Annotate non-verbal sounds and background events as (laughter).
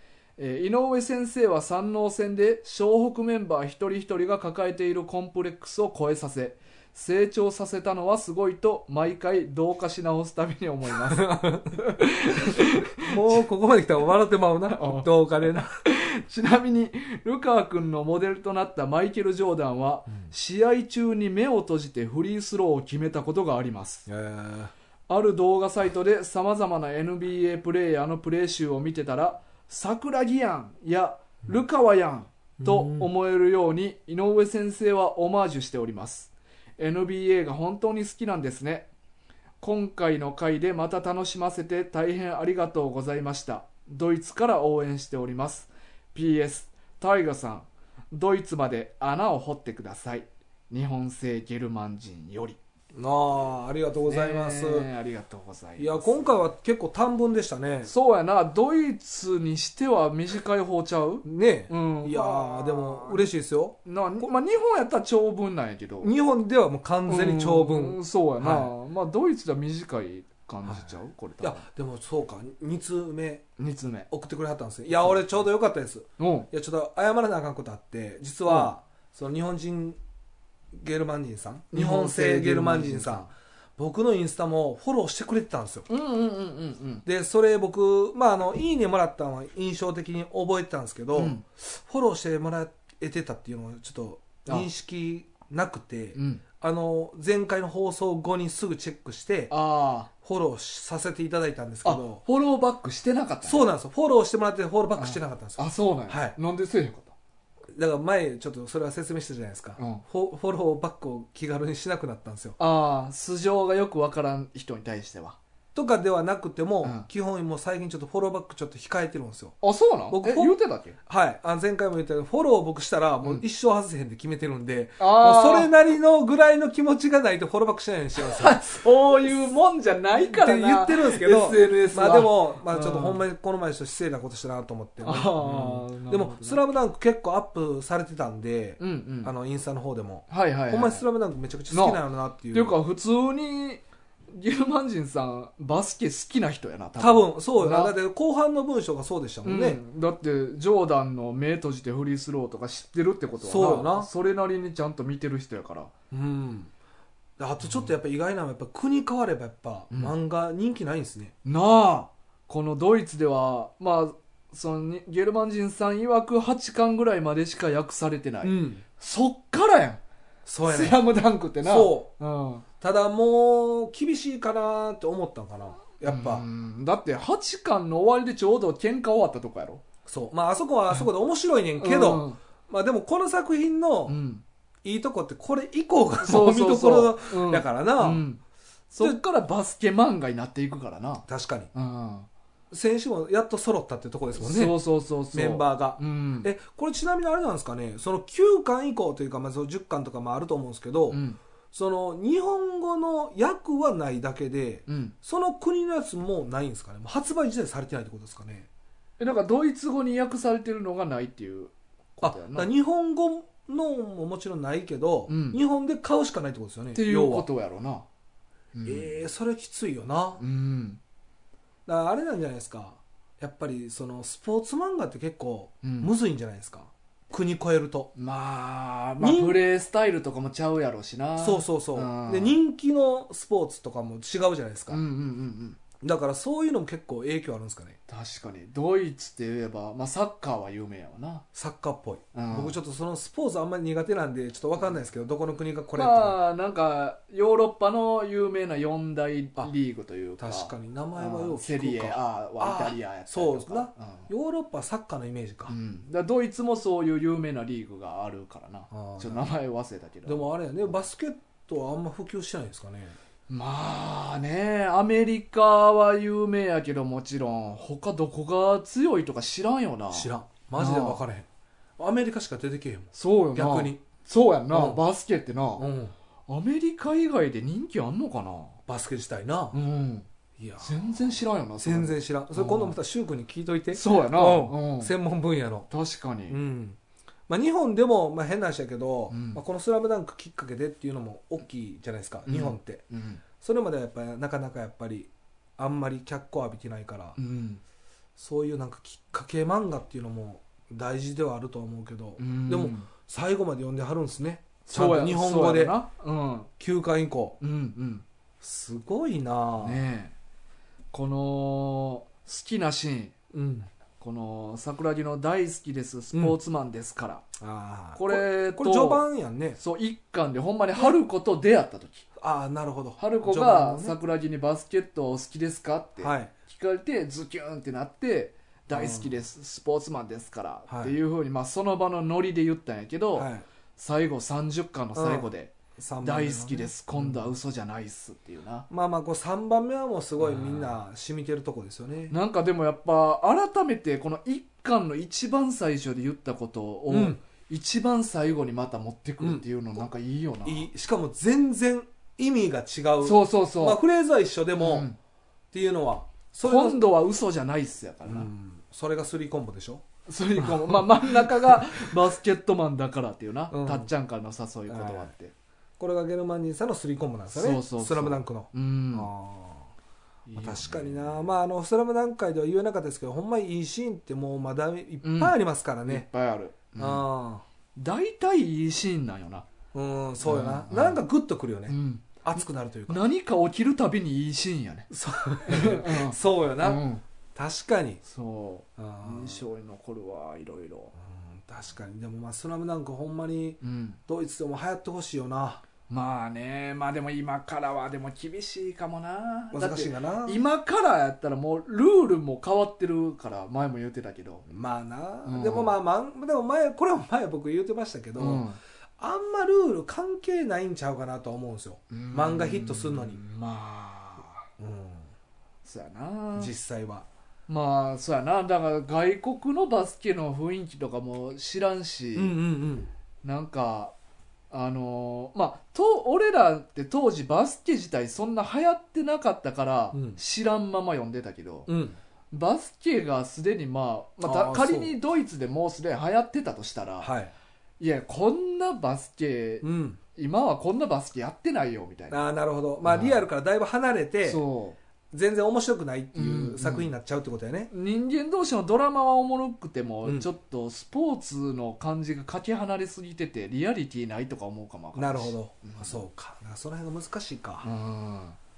えー井上先生は山王戦で湘北メンバー一人一人が抱えているコンプレックスを超えさせ成長させたのはすごいと毎回同化し直すたびに思いますもうここまで来たら笑ってまうなうん。同化でな。ちなみにルカー君のモデルとなったマイケル・ジョーダンは、試合中に目を閉じてフリースローを決めたことがありますえーある動画サイトでさまざまな NBA プレーヤーのプレー集を見てたら「桜木やん」や「ルカワやん」と思えるように井上先生はオマージュしております NBA が本当に好きなんですね今回の回でまた楽しませて大変ありがとうございましたドイツから応援しております PS タイガさんドイツまで穴を掘ってください日本製ゲルマン人よりなあ、ありがとうございます。ねえありがとうございますいや、今回は結構短文でしたね。そうやなドイツにしては短い方ちゃうねえうんいやー、でも嬉しいですよ。な、まあ、日本やったら長文なんやけど日本ではもう完全に長文。うんそうやな、はまあドイツでは短い感じちゃう、これいやでもそうか2通目2つ目送ってくれはったんですねいや俺ちょうどよかったですいうんやちょっと謝らなあかんことあって実は、その日本人ゲルマン人さん日本製ゲルマン人さん僕のインスタもフォローしてくれてたんですようんうんうんうんでそれ僕まああのいいねもらったのは印象的に覚えてたんですけど、うんフォローしてもらえてたっていうのをちょっと認識なくてうんうんあの前回の放送後にすぐチェックしてあフォローさせていただいたんですけああどフォローバックしてなかったそうなんですよ。フォローしてもらってフォローバックしてなかったんですよ。あそうなんや、はいなんでせえへんかっただから前、ちょっとそれは説明したじゃないですか。うんフォフォローバックを気軽にしなくなったんですよ。ああ素性がよくわからん人に対してはとかではなくても、うん基本もう最近ちょっとフォローバックちょっと控えてるんですよ。あそうなん僕えほ言うてたっけはい。あ前回も言ったけど、フォローを僕したらもう一生外せへんって決めてるんで、もあうーそれなりのぐらいの気持ちがないとフォローバックしないようにして (laughs) ますよ。っそういうもんじゃないかてらな言ってるんですけど、 SNS はまあでも、まあうんちょっとほんまにこの前ちょっと失礼なことしたなと思って。あーなるほどねでも、スラムダンク結構アップされてたんで、うんうんあの、インスタの方でも。はいはい、はい、ほんまにスっラムダンクめちゃくちゃ好きなのなってていう。いうか普通にゲルマン人さんバスケ好きな人やな多分、そうよな。だなって後半の文章がそうでしたもんねね。だってジョーダンの目閉じてフリースローとか知ってるってことはそうよなそれなりにちゃんと見てる人やからうん。あとちょっとやっぱ意外なのは、やっぱ国変わればやっぱうん漫画人気ないんですね。なあこのドイツではまあそのゲルマン人さん曰く8巻ぐらいまでしか訳されてない、ん。そっからやんそうやスね。ラムダンクってな、そうん、う。ただもう、厳しいかなって思ったんかな。やっうぱ。んだって8巻の終わりでちょうど喧嘩終わったとこやろそう。まああそこはあそこで面白いねんけど、まあでもこの作う品のん、いいとこってこれ以降がそもうう見そうどそこうろうんだからな。うんそっからバスケ漫画になっていくからな、確かに。うん先週もやっと揃ったってとこですもんそね。うそうそうそうメンバーが。うんえこれちなみにあれなんですかねその9巻以降というか、まあ、その10巻とかもあると思うんですけど、うんその日本語の訳はないだけでうんその国のやつもないんですかねもう発売自体されてないってことですかねえだからドイツ語に訳されてるのがないっていうこあだとかやらな日本語のももちろんないけど、うん日本で買うしかないってことですよねっていう要こはとやろなうんえー、それきついよなうんだからあれなんじゃないですかやっぱりそのスポーツ漫画って結構うんむずいんじゃないですか、国越えるとまあ、まあ人プレースタイルとかもちゃうやろしなそうそうそう、うんで人気のスポーツとかも違うじゃないですか、うんうんうんうんだからそういうのも結構影響あるんですかね確かにドイツって言えば、まあ、サッカーは有名やわなサッカーっぽい、うん僕ちょっとそのスポーツあんまり苦手なんでちょっと分かんないですけど、どこの国がこれとか、まあなんかヨーロッパの有名な四大リーグというか確かに名うん前はようセ聞リくエか A はイタリアやったりとかそうだうんヨーロッパはサッカーのイメージか、うん、だからドイツもそういう有名なリーグがあるからなあーちょっと名前忘れたけどでもあれやねバスケットはあんま普及してないですかねまあねアメリカは有名やけどもちろん他どこが強いとか知らんよな知らんマジで分からへんアメリカしか出てけえへんそうもんよな逆に、そうやんな、うんバスケってな、うん、アメリカ以外で人気あんのかなバスケ自体な、うんいや全然知らんよなそれ全然知らんそれ今度また柊君に聞いといて、そうやな、うんうん専門分野の確かに、うんまあ、日本でも、まあ、変な話やけど、うんまあ、この「スラムダンクきっかけでっていうのも大きいじゃないですか、うん日本ってうんそれまではやっぱりなかなかやっぱりあんまり脚光浴びてないから、うんそういうなんかきっかけ漫画っていうのも大事ではあると思うけど、うんでも最後まで読んではるんですねちゃんそうとや日本語そでうやなうん9巻以降うんすごいなうんあ、ねえこの好きなシーンうん、この桜木の大好きですスポーツマンですから、あーこれこれと序盤やんねそう一巻でほんまに春子と出会った時ああなるほど春子序盤がのね桜木にバスケットお好きですかってはい聞かれてズキュンってなって大好きですスポーツマンですからはいっていうふうにまあその場のノリで言ったんやけどはい最後30巻の最後で三「番大目のね好きです今度は嘘じゃないっす」っていうなまあまあこう3番目はもうすごいみんな染みてるとこですよねなんかでもやっぱ改めてこの一巻の一番最初で言ったことをうん一番最後にまた持ってくるっていうのなんかいいよな、いいしかも全然意味が違うそうそうそう、まあ、フレーズは一緒ででも、っていうのはそれが今度は嘘じゃないっすやからうな、んそれが3コンボでしょそれ以降も、まあ、真ん中がバスケットマンだからっていうな、うんたっちゃんからの誘い言葉って、これがゲルマン人さんの3コンボなんですよねそうそうそうスラムダンクの、うんあいいーよね確かにな、まあ、あのスラムダンク界では言えなかったですけどほんまいいシーンってもうまだいっぱいありますからいっね、ぱいある、うんあ大体いいシーンなんよな、ーうんそうやな、うんなんかグッとくるよね、うん熱くなるというか、何か起きるたびにいいシーンやねそううんそうや (laughs) な、うん確かにそあうー印象に残るわいろいろうん確かにでもまあ「スラムダンクほんまにうんドイツでも流行ってほしいよなまあねまあでも今からはでも厳しいかもな難しいだかっなて今からやったらもうルールも変わってるから前も言ってたけどまあな、うんでもまあ、まあ、でも前これも前僕言ってましたけど、うんあんまルール関係ないんちゃうかなとは思うんですよ、漫画ヒットすんのにまあそうやな実際はまあそうやなだから外国のバスケの雰囲気とかも知らんし、んなんかあのーまあと俺らって当時バスケ自体そんな流行ってなかったから、うん知らんまま読んでたけど、うんうんバスケがすでにまあ、まああーた仮そにドイツでもうすでに流行ってたとしたら、はい、い、やこんなバスケ、うん、今はこんなバスケやってないよみたいなああなるほどまあうんリアルからだいぶ離れてそう全然面白くないってうんいううん作品になっちゃうってことやね、人間同士のドラマはおもろくても、うんちょっとスポーツの感じがかけ離れすぎててリアリティないとか思うかもわかんないるほしど、うんまあそうかだからその辺が難しいか、ういん、